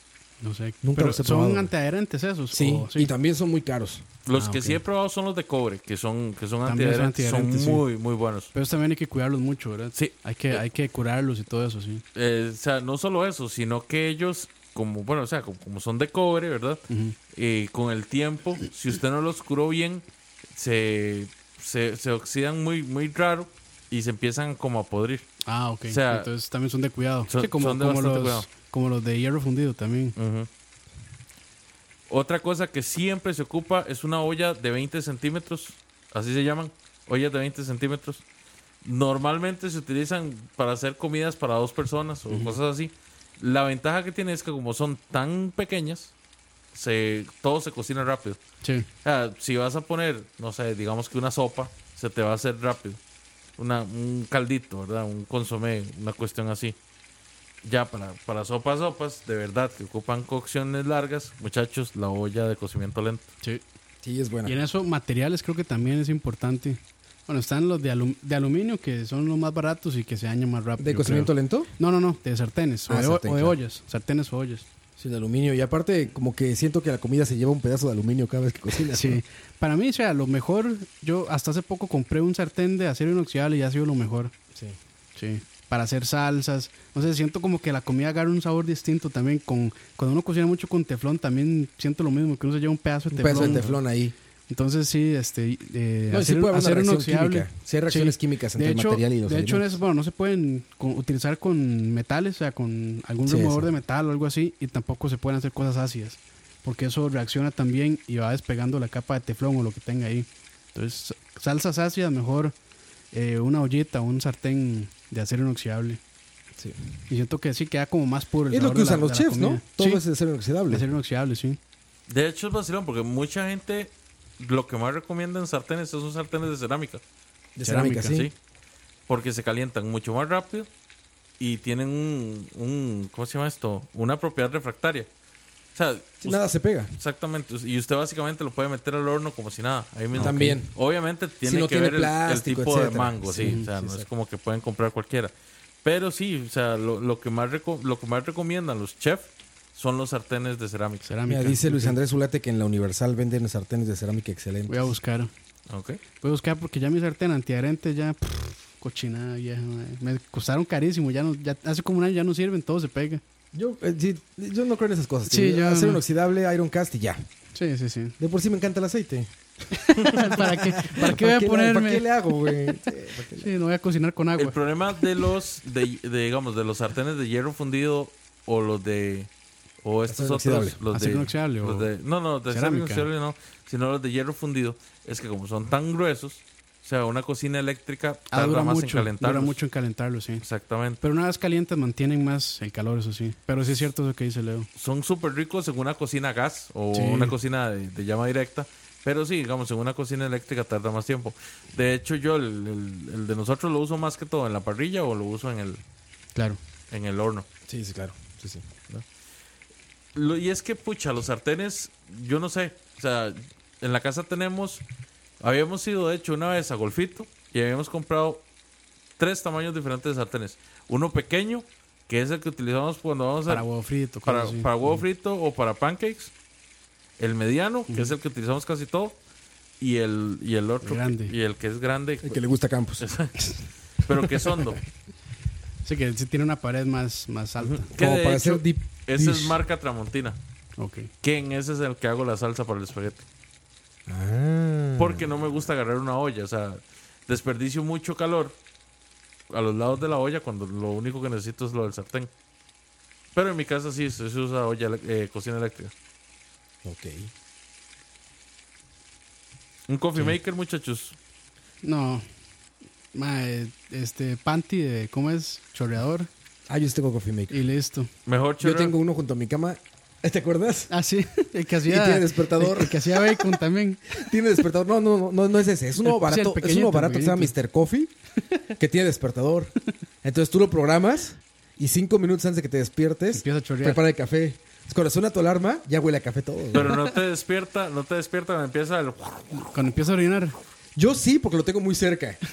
No sé. Nunca pero los he son probado. antiadherentes esos. o- Y también son muy caros. Los Ah, que ok. sí he probado son los de cobre, que son, que son También son antiadherentes. Son, antiadherentes, sí. muy, muy buenos. Pero también hay que cuidarlos mucho, ¿verdad? Sí. Hay Eh, que, hay que curarlos y todo eso, sí. Eh, o sea, no solo eso, sino que ellos, como, bueno, o sea, como, como son de cobre, ¿verdad? Eh, con el tiempo, si usted no los curó bien, se, se, se oxidan muy, muy raro y se empiezan como a podrir. Ah, ok. O sea, Entonces también son de cuidado. son- Sí, como, son de como bastante los, cuidado. como los de hierro fundido también. Ujú. Otra cosa que siempre se ocupa es una olla de 20 centímetros, así se llaman, ollas de 20 centímetros. Normalmente se utilizan para hacer comidas para dos personas o cosas así. La ventaja que tiene es que como son tan pequeñas, se, todo se cocina rápido. Sí. O sea, si vas a poner, no sé, digamos que una sopa, se te va a hacer rápido. Una, un caldito, ¿verdad? Un consomé, una cuestión así. Ya para, para sopas, sopas, de verdad, que ocupan cocciones largas, muchachos, la olla de cocimiento lento. Sí. Sí, es buena. Y en eso, materiales creo que también es importante. Bueno, están los de, alu- de aluminio, que son los más baratos y que se dañan más rápido. ¿De cocimiento creo. lento? No, no, no, de sartenes o, Ah, de, o sartén, de claro. ollas. Sartenes o ollas. Sí, de aluminio. Y aparte, como que siento que la comida se lleva un pedazo de aluminio cada vez que cocinas. Sí, para mí, o sea, lo mejor, yo hasta hace poco compré un sartén de acero inoxidable y ha sido lo mejor. Sí. Sí. Para hacer salsas. No sé, siento como que la comida agarra un sabor distinto también. Con, cuando uno cocina mucho con teflón, también siento lo mismo, que uno se lleva un pedazo de Un teflón. pedazo de teflón ahí. Entonces, sí, este. Eh, No, y sí acero- puede haber una acero reacción inoxidable. química. Sí hay reacciones químicas entre el material y los De hecho, alimentos. es, bueno, no se pueden con- utilizar con metales, o sea, con algún Sí, removedor sí. de metal o algo así, y tampoco se pueden hacer cosas ácidas, porque eso reacciona también y va despegando la capa de teflón o lo que tenga ahí. Entonces, salsas ácidas, mejor eh, una ollita o un sartén de acero inoxidable. Sí. Y siento que sí queda como más puro el Es lo sabor que de la- usan los de la chefs, ¿no? comida. Todo Sí, es de acero inoxidable. acero inoxidable, sí. De hecho es vacilón porque mucha gente lo que más recomienda en sartenes son sartenes de cerámica. De cerámica, sí. Porque se calientan mucho más rápido y tienen un, un- ¿cómo se llama esto? Una propiedad refractaria. O sea, Sí, us- Nada se pega. exactamente. Y usted básicamente lo puede meter al horno como si nada. Ahí mismo. También. Obviamente tiene Si no que tiene ver el- el, plástico, tipo de etcétera. mango, sí. Sí, o sea, sí, no es exacto. como que pueden comprar cualquiera. Pero sí, o sea, lo, lo que más reco- lo que más recomiendan los chefs son los sartenes de cerámica. Cerámica. Mira, dice Luis Ok. Andrés Zulate que en la Universal venden sartenes de cerámica excelente. Voy a buscar. Ok. Voy a buscar porque ya mi sartén antiadherente ya pff, cochinada vieja, madre. me costaron carísimo, ya no, ya hace como un año ya no sirven, todo se pega. Yo, eh, sí, yo no creo en esas cosas. Sí, tío. yo Acero no. inoxidable, Iron Cast y ya. Sí, sí, sí. De por sí me encanta el aceite. ¿Para qué, para qué voy a le- ponerme? ¿Para qué le hago, güey? Sí, ¿para qué le- Sí, no voy a cocinar con El agua. problema de los de, de, digamos de los sartenes de hierro fundido o los de o estos Acero otros inoxidable. los de, Acero inoxidable o los de- no no de acero cerámica. inoxidable no sino los de hierro fundido es que como son tan gruesos o sea una cocina eléctrica Ah, tarda dura más en mucho, calentarlos dura mucho en calentarlo, sí. exactamente Pero una vez calientes mantienen más el calor, eso sí. Pero sí es cierto eso que dice Leo. son súper ricos en una cocina a gas o Sí. una cocina de, de llama directa pero sí, digamos, en una cocina eléctrica tarda más tiempo. De hecho, yo el, el- el de nosotros lo uso más que todo en la parrilla o lo uso en el, Claro. en el horno. Sí, sí, claro. Sí, sí. Lo- y es que, pucha, los sartenes, yo no sé. O sea, en la casa tenemos. Habíamos ido, de hecho, una vez a Golfito y habíamos comprado tres tamaños diferentes de sartenes. Uno pequeño, que es el que utilizamos cuando vamos a. Para huevo frito, para, cosas así. para huevo frito o para pancakes. El mediano, que es el que utilizamos casi todo. Y el, y el otro. Grande. Y el que es grande, pues, El que le gusta Campos. pero que es hondo. Sí, que sí tiene una pared más, más alta. que Como de para hecho, hacer deep ese es dish. marca Tramontina. Ok. Que en ese es el que hago la salsa para el espagueti. Ah. Porque no me gusta agarrar una olla. O sea, desperdicio mucho calor a los lados de la olla cuando lo único que necesito es lo del sartén. Pero en mi casa sí se se usa olla, elec- eh, cocina eléctrica. Ok. Un coffee maker, muchachos. No. Mae, este, panty de, ¿cómo es? Chorreador. Ah, yo sí tengo coffee maker. Y listo. Mejor Yo chorrear. tengo uno junto a mi cama. ¿Te acuerdas? Ah, sí, el que hacía. Y tiene despertador. El, el que hacía bacon también. Tiene despertador. No, no, no, no, no es ese. Es Sí, uno el barato. es pequeñito, uno el barato que se llama pequeñito. Mr. Coffee, que tiene despertador. Entonces tú lo programas y cinco minutos antes de que te despiertes, Empieza a chorrear. prepara el café. Entonces, Cuando suena tu alarma, ya huele a café todo. güey. Pero no te despierta, no te despierta, empieza el... Cuando empieza a orinar. Yo sí, porque lo tengo muy cerca.